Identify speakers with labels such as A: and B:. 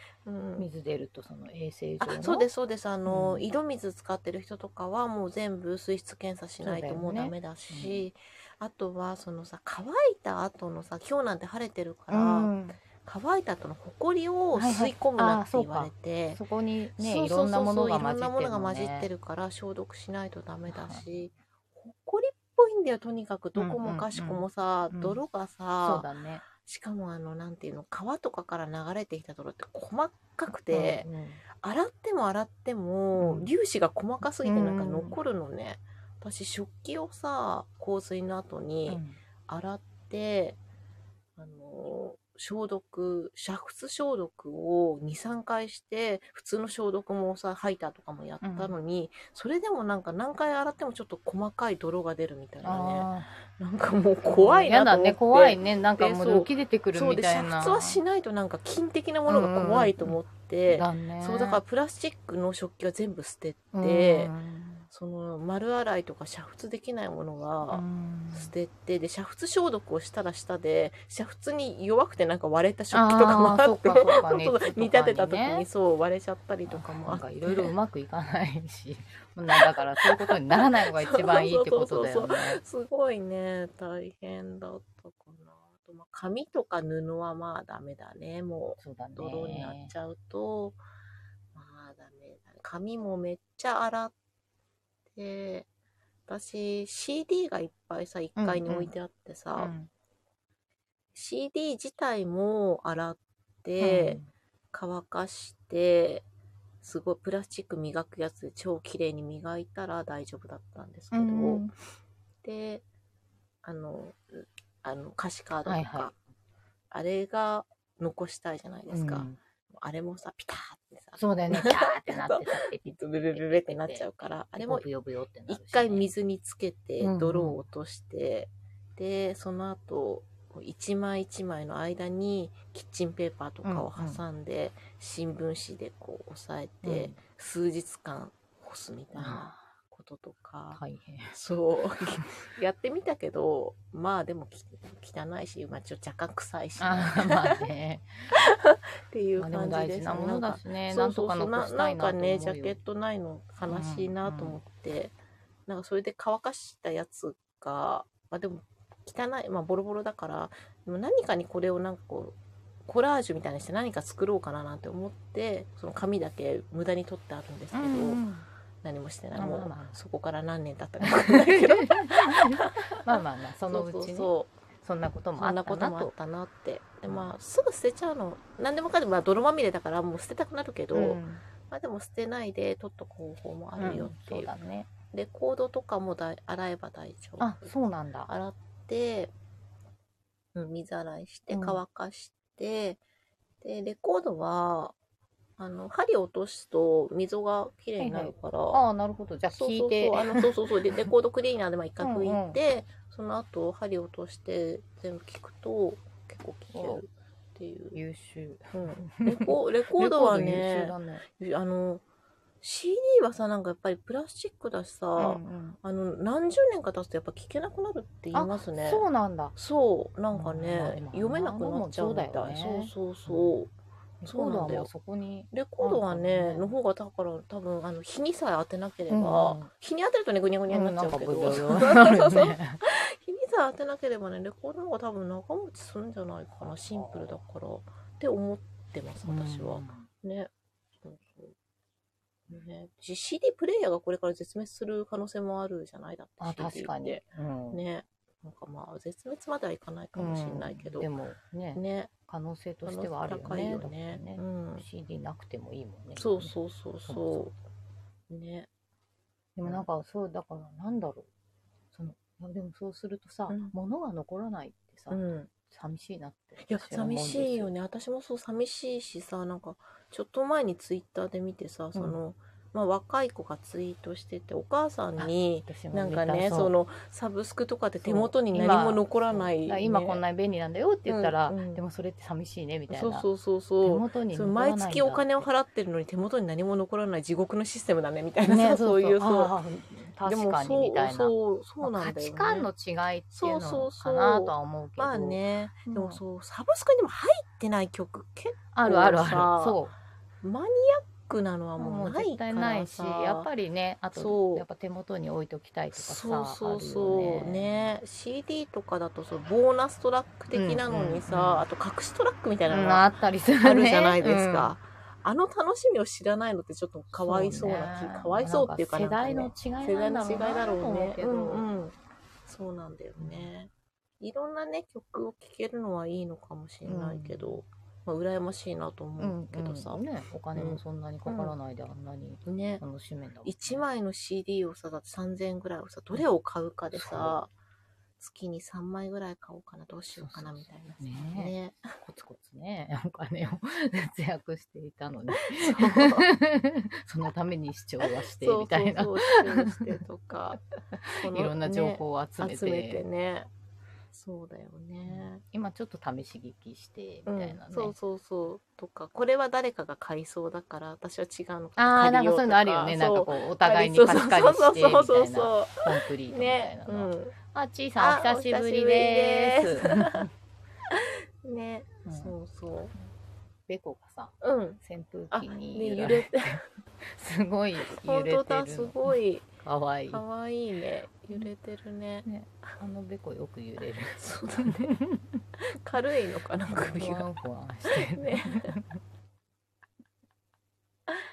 A: うん
B: 水出るとその衛生上
A: あ
B: の
A: そうですそうですあの、
B: うん
A: 井戸水使ってる人とかはもう全部水質検査しないとも
B: そう
A: う
B: だよ
A: ダ
B: ね
A: メだし、あとはそのさ乾いた後のさ今日なんて晴れてるか
B: う
A: ら、
B: ん、
A: 乾いた後のほこりを吸い込むなって言われて、
B: そこにね
A: そう
B: い
A: そ
B: ろ
A: うん
B: な
A: そう
B: も
A: そ
B: の
A: う
B: が
A: いろ
B: 混
A: ん
B: じっ
A: なも
B: て
A: の
B: る
A: が
B: の
A: 混じって
B: ね
A: るから消毒しないとダメだし、ほこりっぽいんだよとにかくどこもかしこもさ、
B: うんうんうん
A: 泥が
B: そう
A: さ、
B: だね
A: しかもあのなんていうの川とかから流れてきた泥って細かくて、
B: うんうん
A: 洗っても洗っても、
B: うん
A: 粒子が細かすぎてなんか
B: うん
A: 残るのね、私食器をさ洪水の後
B: う
A: に
B: ん
A: 洗って、あの消毒煮沸消毒を23回して普通の消毒もさハイターとかもやったのに、それでもなんか何回洗ってもちょっと細かい泥が出るみたいなね
B: あ
A: なんかもう
B: ー
A: 怖いなと思っ
B: 嫌だ
A: て
B: ね怖いねなんかもう
A: でそう
B: 浮き出てくる
A: そう
B: み
A: で煮
B: たいな
A: 沸はしないとなんか菌的なものが怖いと思って、
B: だね
A: そうだからプラスチックの食器は全部捨てて、
B: うん
A: その丸洗いとか煮沸できないものは、
B: うん
A: 捨ててで煮沸消毒をしたらしたで煮沸に弱くてなんか割れた食器とかもあって
B: あーそうかそう か
A: そうそう煮立てた
B: 熱と
A: 時
B: かにね
A: にそう割れちゃったりとかもあ
B: なんか
A: って
B: いろいろうまくいかないしもうなんだからそういうことにならないのが一番いいってことだよね。
A: すごいね大変だったかなあと、まあ、紙とか布はまあダメだねも
B: そうだね
A: う。泥になっちゃうと、まあダメだね紙もめっちゃ洗って私 CD がいっぱいさ1階に置いてあってさ、
B: うん、
A: CD 自体も洗って、乾かしてすごいプラスチック磨くやつで超綺麗に磨いたら大丈夫だったんですけ
B: う
A: ど、
B: ん、
A: であのうあの歌詞カードとか、
B: はいはい
A: あれが残したいじゃないですか、
B: うん
A: あれもさピターってさ
B: そうだよね。キャーってなってたって
A: ブルブルブルってなっちゃうからあれも
B: ブヨブヨってなるしね
A: 一回水につけて
B: うんうん
A: 泥を落として、でその後一枚一枚の間にキッチンペーパーとかを挟んで、新聞紙でこう押さえ
B: うん
A: て、数日間干すみたいな
B: あ
A: ことと
B: ー
A: か、
B: 大変。
A: そう やってみたけどまあでもき汚いし、まあ、ちょっと若干臭いし
B: あ
A: っ
B: ーまあね。
A: ていう
B: まあでも
A: 感じ
B: 大
A: で
B: 事
A: す
B: なものだしね。
A: そ
B: な
A: うん
B: と
A: そう
B: か
A: そう
B: 残したいなと
A: ん
B: 思
A: か
B: うよ
A: ねジャケットないの悲しいなと思って、なんかそれで乾かしたやつが、まあ、でも汚い、まあ、ボロボロだからでも何かにこれをなんかこうコラージュみたいにして何か作ろうかななんて思ってその紙だけ無駄に取ってあるんですけ
B: う
A: ど、
B: ん うん
A: 何もしてない
B: まあ
A: も
B: まあ
A: う
B: まあ
A: そこから何年経ったか分かんないけど
B: まあまあまあ そのう
A: そう
B: ち
A: そう
B: ね
A: そう
B: そんなこともあ
A: そんな
B: った
A: こと
B: な
A: もあっ
B: と。
A: たなってでまあすぐ捨てちゃうの何でもかんでもまあ泥まみれだからもう捨てたくなるけど、
B: うん
A: まあでも捨てないで取っとく方法もあるよって
B: そ
A: いうう
B: だね。
A: レコードとかもだい洗えば大丈夫
B: あそうなんだ。
A: 洗って、うん、水洗いして
B: うん
A: 乾かして、でレコードはあの針落とすと溝がきれいになるから、
B: ああなるほどじゃあ
A: そう
B: 聞い
A: そ
B: う
A: そ
B: て
A: うあのそうそうそうでレコードクリーナーでまあ一回
B: うんうん
A: 拭いてその後針落として全部聞くと結お聞きをっていう、
B: 優秀。
A: うん、レコレコードはね
B: レコード優秀だね。
A: あの CD はさなんかやっぱりプラスチックだしさ、
B: うん
A: あの何十年か経つとやっぱ聞けなくなるって言います
B: うん
A: ね
B: そうなんだ。
A: そうなんかね、
B: まあでも
A: 読めなくなっちゃうみたい
B: あんなもんそうだよね
A: そうそうそう
B: レ
A: そ
B: コ
A: う
B: ード
A: な
B: は
A: んだよ
B: もうそこに。
A: レコードは
B: あ
A: ね
B: そうね
A: の方がだから多分あの日にさえ当てなけれ
B: うんうん
A: ば日に当てるとねぐにゃぐにゃになっちゃうけど、
B: うん
A: そう
B: なんかブ
A: そ
B: ヨブヨ
A: うそう
B: になるね
A: 日にさえ当てなければねレコードの方が多分長持ちするんじゃないかなシンプルだからって思ってます私は、ねそうそうね、し CD プレイヤーがこれから絶滅する可能性もあるじゃないだって
B: あ、確か
A: CD っ
B: に
A: て。
B: うん
A: ねなんかまあ絶滅まではいかないかもしれないけど、
B: でもね、
A: ね
B: 可能性としてはあるよ
A: 可能性
B: ね。
A: 高いよね
B: だって
A: う
B: ね
A: ん、
B: CD なくてもいいもんね。
A: そうそうそう
B: そう
A: そうね
B: でもなんかそうだからなんだろうそのいやでもそうするとさ、
A: うん
B: 物が残らないってさ、
A: うん
B: 寂しいなって
A: いや
B: 私は思うん
A: 寂
B: です
A: しいよね私もそう寂しいしさなんかちょっと前にツイッターで見てさその、まあ、若い子がツイートしててお母さんに
B: 私も
A: なんか
B: 見
A: ね
B: た
A: そのサブスクとかって手元に何も残らない、
B: そうだ
A: ね、
B: から今こんなに便利なんだよって言ったら、
A: うんうん
B: でもそれって寂しいねみたいな
A: そうそうそう
B: 手
A: そう
B: 元に
A: そ
B: 残
A: う
B: らない
A: 毎
B: んだ
A: 月お金を払ってるのに手元に何も残らない地獄のシステムだねみたいなさ、
B: ね
A: そういうそう
B: あー確かにみたいな
A: そうそうな
B: ま
A: んだ
B: あ
A: よ、ね、
B: 価値観の違いっていう
A: そ
B: の
A: うそうそ
B: か
A: う
B: なとは思うけど
A: まあね、
B: うん
A: でもそうサブスクにも入ってない曲結
B: あるあるあ
A: こうさ
B: るそう
A: 構マニアックなのはも
B: も
A: う
B: う
A: ない
B: 絶
A: から
B: 対
A: さ
B: ないしやっぱりねあ
A: そ
B: と
A: う
B: やっぱ手元に置いときたいとかさ
A: そうそう
B: ある
A: そ
B: よ
A: うね CD とかだとそうボーナストラック的なのにさ、
B: うんうんうん
A: あと隠しトラックみたいなの
B: うん
A: が
B: あったりする、ね、
A: あるじゃないですか、あの楽しみを知らないのってちょっとかわいそうな気
B: ね
A: かわいそうっていうか
B: なんか
A: なんかね
B: 世代の違い
A: 世代の
B: なん
A: 違いだろう
B: な
A: ね。
B: と思けど
A: うんうん。そうなんだよね。いろんなね、曲を聴けるのはいいのかもしれないけど、まあ、羨ましいなと
B: う
A: 思
B: ん
A: うけどさ、
B: ね、お金もそんなにかからないであんなに
A: ね、
B: 楽しめんだもんね
A: 1枚の CD をさ、だって3000円ぐらいをさ、どれを買うかでさ、月に3枚ぐらい買おうかな、どうしようかなみたいなさ。
B: そうそうそうね
A: ね。
B: コツコツねお金を節約していたので そのために視聴はして
A: そう
B: みたいな
A: そうそう、してしてとか。 この
B: いろんな情報を集
A: ね
B: め
A: 集
B: て,、
A: めてね。そうだよね。
B: 今ちょっと試し聞きしてみたいなね、
A: うん、そうそうそうとかこれは誰かが買いそうだから私は違うの
B: あー
A: 借
B: なん
A: り
B: か
A: よ
B: そういうのあるよねなんか
A: そう
B: こうお互いにカチカチしてみたいな
A: そうそうそうそう
B: コ
A: そ
B: ンプリー
A: う
B: トみたい
A: ね
B: な、
A: う
B: の、あちー
A: あ
B: さんお久しぶりで
A: お久し
B: す
A: ぶんね、
B: うん
A: そうそ
B: ベコがさ
A: ううん
B: 扇風
A: あ
B: 機
A: ね
B: に
A: 揺
B: 揺
A: れ
B: れ
A: て
B: すごい揺
A: 本
B: れ
A: 当
B: て
A: だ
B: る
A: す
B: の
A: ごい
B: かわいい
A: 可愛いね揺れてる ね
B: あのベコよく揺れる
A: そうだね軽いのかな首
B: ふわ
A: が
B: んふわんしてる
A: ね